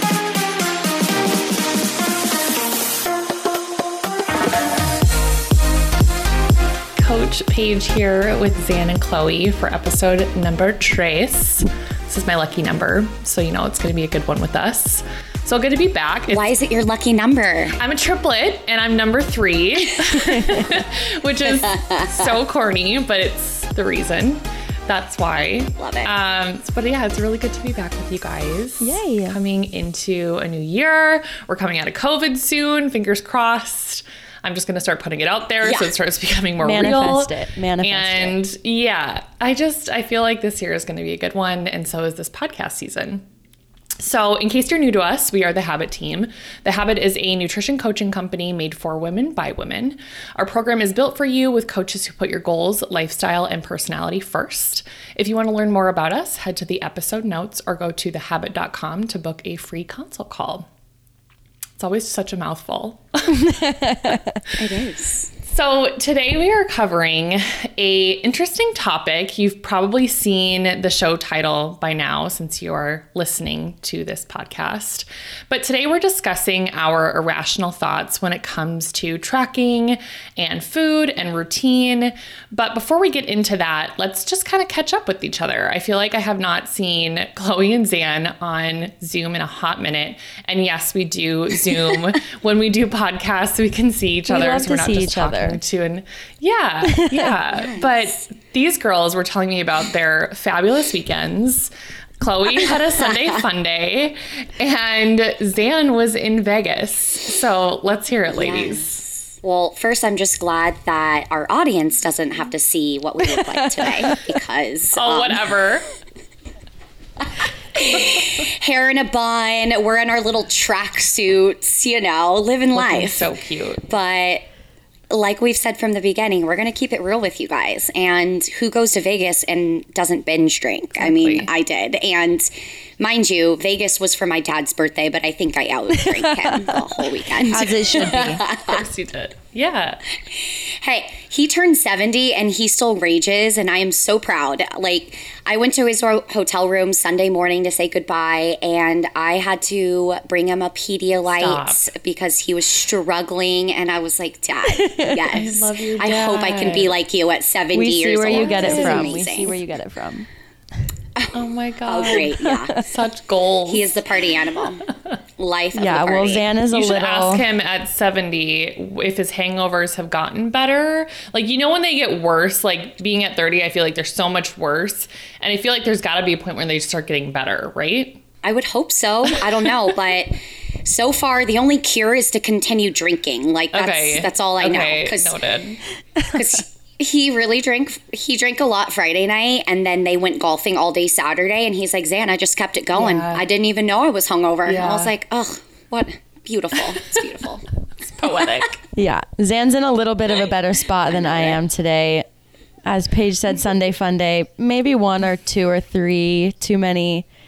Coach Paige here with Zan and Chloe for episode number tres. This is my lucky number, so you know it's going to be a good one with us. So good to be back. It's- Why is it your lucky number? I'm a triplet and I'm number three, which is so corny, but it's the reason. That's why. Love it. Um, but yeah, it's really good to be back with you guys. Yay. Coming into a new year. We're coming out of COVID soon. Fingers crossed. I'm just going to start putting it out there so it starts becoming more Manifest real. it. Manifest and yeah, I just I feel like this year is going to be a good one, and so is this podcast season. So, in case you're new to us, we are the Habyt Team. The Habyt is a nutrition coaching company made for women by women. Our program is built for you with coaches who put your goals, lifestyle, and personality first. If you want to learn more about us, head to the episode notes or go to thehabyt.com to book a free consult call. It's always such a mouthful. It is. So today we are covering a interesting topic. You've probably seen the show title by now since you are listening to this podcast. But today we're discussing our irrational thoughts when it comes to tracking and food and routine. But before we get into that, let's just kind of catch up with each other. I feel like I have not seen Chloe and Zan on Zoom in a hot minute. And yes, we do Zoom when we do podcasts, we can see each other. love so to we're not see each talking other. to and yeah, yeah. But these girls were telling me about their fabulous weekends. Chloe had a Sunday fun day, and Zan was in Vegas. So let's hear it, ladies. Well, first, I'm just glad that our audience doesn't have to see what we look like today because Oh, um, whatever. hair in a bun, we're in our little track suits, you know, living life. So cute. but like we've said from the beginning, we're going to keep it real with you guys. And who goes to Vegas and doesn't binge drink? I mean, I did. And mind you, Vegas was for my dad's birthday, but I think I out drank him the whole weekend. as it should be. Of course you did. Yeah. Hey, he turned 70 and he still rages, and I am so proud. Like, I went to his ho- hotel room Sunday morning to say goodbye, and I had to bring him a Pedialyte Stop. because he was struggling. And I was like, Dad, yes. I love your hope I can be like you at 70 We see years where old. you get This from. We see where you get it from. Oh my oh, god. Oh, great. Yeah. Such goals. He is the party animal. Life of Yeah, the well. Zan is a You should little. ask him at 70 if his hangovers have gotten better. Like, you know, when they get worse, like being at 30, I feel like they're so much worse. And I feel like there's got to be a point where they start getting better, right? I would hope so. I don't know, but so far the only cure is to continue drinking. Like that's Okay. that's all I know. okay, Because Noted. He really drank he drank a lot Friday night and then they went golfing all day Saturday and he's like, Zan, I just kept it going. Yeah. I didn't even know I was hungover. Yeah. I was like, oh, what beautiful. It's beautiful. It's poetic. Yeah, Zan's in a little bit of a better spot than I am today. As Paige said, Sunday fun day. Maybe one or two or three too many